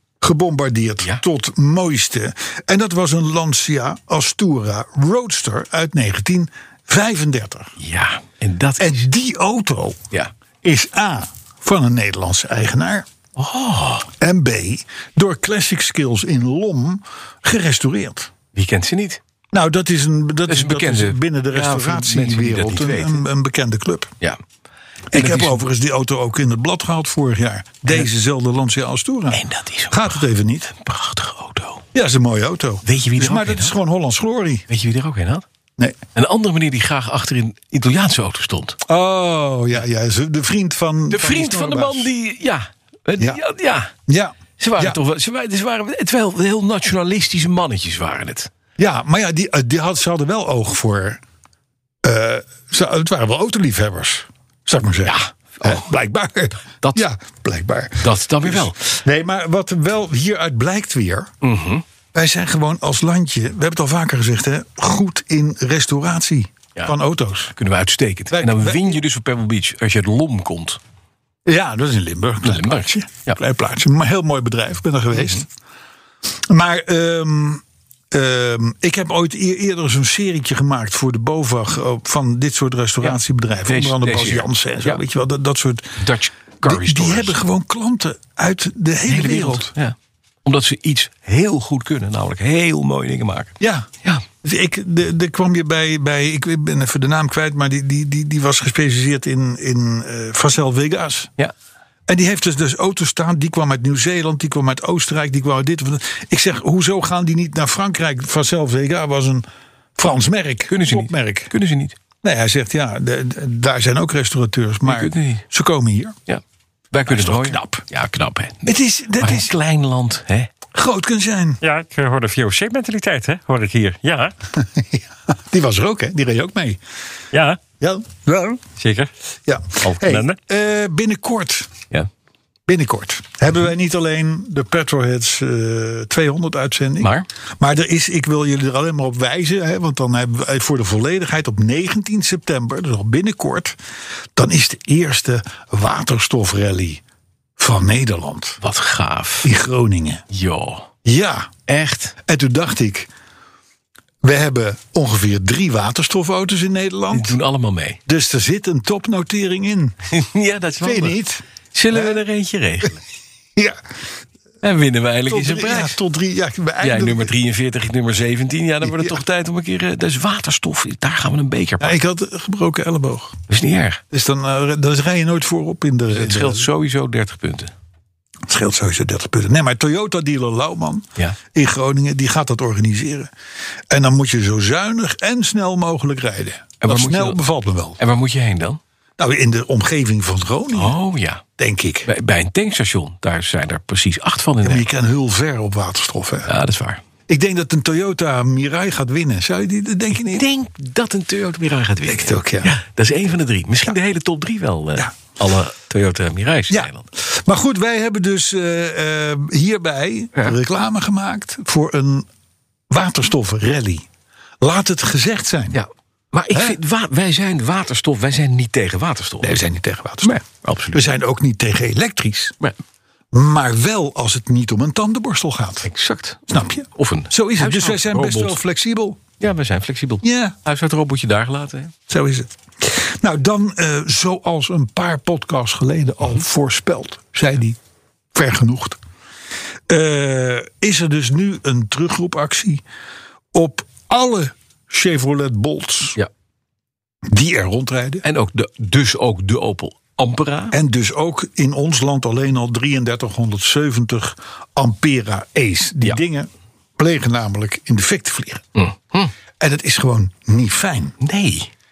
gebombardeerd Ja. tot mooiste. En dat was een Lancia Astura Roadster uit 1935. Ja, en dat En die auto Ja. is A, van een Nederlandse eigenaar. Oh. En B, door Classic Skills in Lom gerestaureerd. Wie kent ze niet? Nou, dat is een, dat is is, een dat bekende. is binnen de Ja, voor mensen die restauratiewereld dat niet een, een, een bekende club. Ja. Ik dat heb is- overigens die auto ook in het blad gehaald vorig jaar. Dezezelfde Lancia Astura. En dat is een Gaat het even niet? prachtige auto. Ja, is een mooie auto. Weet je wie Dus- er ook Maar in dat is had? gewoon Hollands glorie. Weet je wie er ook in had? Nee. Een andere meneer die graag achter een Italiaanse auto stond. Oh, ja, ja. ze- De vriend van... De vriend die van de snelbaas. man die. Ja. Eh, die- Ja. ja. Ja. Ze waren ja. toch wel. Ze waren, ze waren, het wel heel nationalistische mannetjes waren het. Ja, maar ja, die, eh, die had, ze hadden wel oog voor... eh, ze, het waren wel autoliefhebbers, zou ik maar zeggen. Ja. Oh. Eh, blijkbaar. Dat- ja, blijkbaar. Dat dan Dus- weer wel. Nee, maar wat wel hieruit blijkt weer. Mhm. Wij zijn gewoon als landje, we hebben het al vaker gezegd, hè, goed in restauratie Ja. van auto's. Kunnen we uitstekend. Wij- en dan wij- win je dus op Pebble Beach als je uit Lom komt. Ja, dat is in Limburg. Klein Limburg, plaatsje. ja. Klein plaatsje. Maar heel mooi bedrijf, ik ben er geweest. Maar ehm, ehm, ik heb ooit eer- eerder zo'n serietje gemaakt voor de BOVAG eh, van dit soort restauratiebedrijven. deze- Onder andere deze Bas hier. Jansen en zo, Ja. weet je wel, dat, dat soort. Dutch Die, Car die Restorers. hebben gewoon klanten uit de hele, De hele wereld. wereld. Ja. Omdat ze iets heel goed kunnen, namelijk heel mooie dingen maken. Ja. Dus Ja. Ik, de, de kwam je bij, bij, ik ben even de naam kwijt, maar die, die, die, die was gespecialiseerd in, in eh Facel Vegas. Ja. En die heeft dus, dus auto's staan, die kwam uit Nieuw-Zeeland, die kwam uit Oostenrijk, die kwam uit dit. of dat. Ik zeg, hoezo gaan die niet naar Frankrijk? Facel Vegas was een Frans merk, Kunnen ze niet. merk. Kunnen ze niet. Nee, hij zegt, ja, de- de- daar zijn ook restaurateurs, maar kunt het niet. ze komen hier. Ja. Wij kunnen toch het mooier. knap? Ja, knap hè. Het is, dat Maar een is klein land, hè? groot kunnen zijn. Ja, ik eh, hoor de VOC-mentaliteit, hè? Hoor ik hier. Ja, Die was er ook, hè? Die reed ook mee. ja, Ja, Hm. ja. zeker. ja. Al Hey, plannen. eh, binnenkort Ja. Binnenkort hebben wij niet alleen de Petroheads eh 200 uitzending. Maar? maar er is, ik wil jullie er alleen maar op wijzen. Hè, want dan hebben wij voor de volledigheid op 19 september, dus al binnenkort. Dan is de eerste waterstofrally van Nederland. Wat gaaf. In Groningen. Joh. Ja, Echt? en toen dacht ik. We hebben ongeveer drie waterstofauto's in Die Nederland. doen allemaal mee. Dus er zit een topnotering in. ja, dat is Vind je handig. niet? Zullen we er eentje regelen? Ja, En winnen we eigenlijk tot eens een drie. Ja, prijs. tot drie. Ja, we Jij eindigen- nummer 43, ik nummer 17. Ja, dan wordt het Ja. toch tijd om een keer... eh, Dat is waterstof. Daar gaan we een beker Ja, pakken. ik had een gebroken elleboog. Dat is niet erg. Dus dan, eh, dan rij je nooit voorop in de. in Het de- scheelt sowieso 30 punten. het scheelt sowieso 30 punten. Nee, maar Toyota dealer Lauwman Ja. in Groningen, die gaat dat organiseren. En dan moet je zo zuinig en snel mogelijk rijden. En waar dat moet je snel dan- bevalt me wel. En waar moet je heen dan? Nou, in de omgeving van Groningen, Oh ja, denk ik. bij, bij een tankstation. Daar zijn er precies acht van in Maar je Nederland. kan heel ver op waterstof. Hè? Ja, dat is waar. Ik denk dat een Toyota Mirai gaat winnen. Zou je die, dat denk je Ik niet? denk dat een Toyota Mirai gaat winnen. Denk het ook, ja. Dat is één van de drie. Misschien de hele top drie wel. eh, Ja. Alle Toyota Mirai's in Ja, Nederland. maar goed, wij hebben dus eh, eh, hierbij reclame gemaakt voor een waterstofrally. Laat het gezegd zijn. Ja. Maar ik Hè? vind, wa- wij zijn waterstof. Wij zijn niet tegen waterstof. Nee, we zijn niet tegen waterstof. Nee, absoluut. We zijn ook niet tegen elektrisch. Maar, Maar wel als het niet om een tandenborstel gaat. exact. Snap je? Of een Zo is het. Dus wij zijn best wel huishoudrobot. flexibel. Ja, we zijn flexibel. Ja. Huishoudrobot je daar gelaten. Hè? Zo is het. Nou, dan eh, zoals een paar podcasts geleden al voorspeld, zei die vergenoegd. eh, is er dus nu een terugroepactie op alle Chevrolet Bolts Ja. die er rondrijden. En ook de, dus ook de Opel Ampera. En dus ook in ons land alleen al 3370 Ampera Ace. Die Ja. dingen plegen namelijk in de fik te vliegen. En dat is gewoon niet fijn. Nee.